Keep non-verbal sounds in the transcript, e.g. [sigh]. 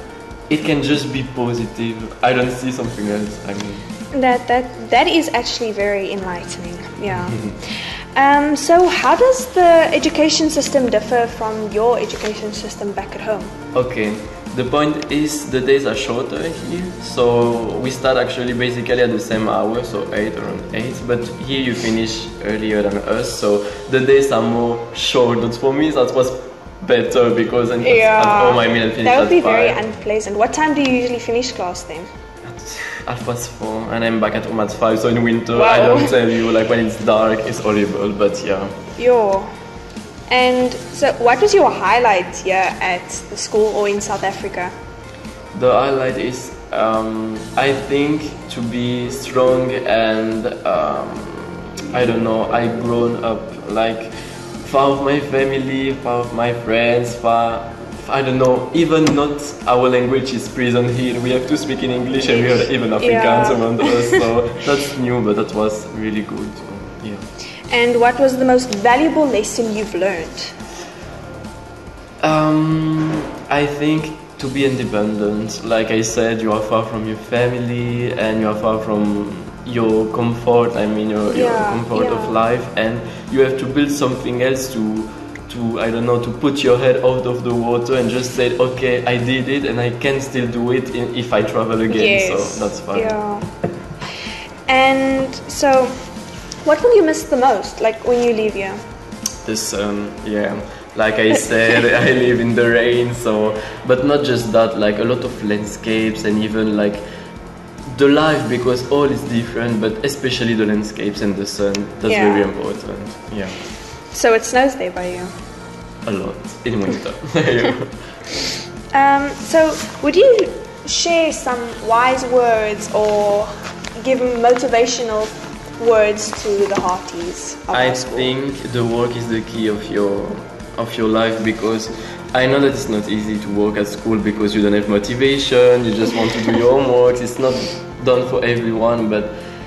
it can just be positive. I don't see something else. I mean, That that that is actually very enlightening. Yeah. Um, so, how does the education system differ from your education system back at home? okay. The point is the days are shorter here, so we start actually basically at the same hour, so eight around eight. But here you finish earlier than us, so the days are more short. But for me, that was better because I'm at home. I mean, I finish that would at be very unpleasant. What time do you usually finish class then? half past four, and I'm back at home at five. So in winter, I don't tell you like when it's dark, it's horrible. But yeah. Yo. And so, what was your highlight here at the school or in South Africa? The highlight is, um, I think, to be strong and um, I don't know. I grown up like far of my family, far of my friends, far. I don't know, even not our language is present here. We have to speak in English and we have even Afrikaans Yeah. around us, so that's new, but that was really good. And what was the most valuable lesson you've learned? Um, I think to be independent. Like I said, you are far from your family and you are far from your comfort. I mean, your, your Yeah, comfort yeah. of life, and you have to build something else to. To, I don't know to put your head out of the water and just say okay I did it and I can still do it in, if I travel again so that's fine Yeah. And so, what will you miss the most, like when you leave here? the sun yeah like i said [laughs] i live in the rain so but not just that like a lot of landscapes and even like the life because all is different but especially the landscapes and the sun that's Yeah. very important yeah So it snows there by you. a lot in winter [laughs] [laughs] Um, so, would you share some wise words or give motivational words to the Hatties I school? think the work is the key of your of your life because I know that it's not easy to work at school because you don't have motivation, you just want to do your homework. It's not done for everyone, but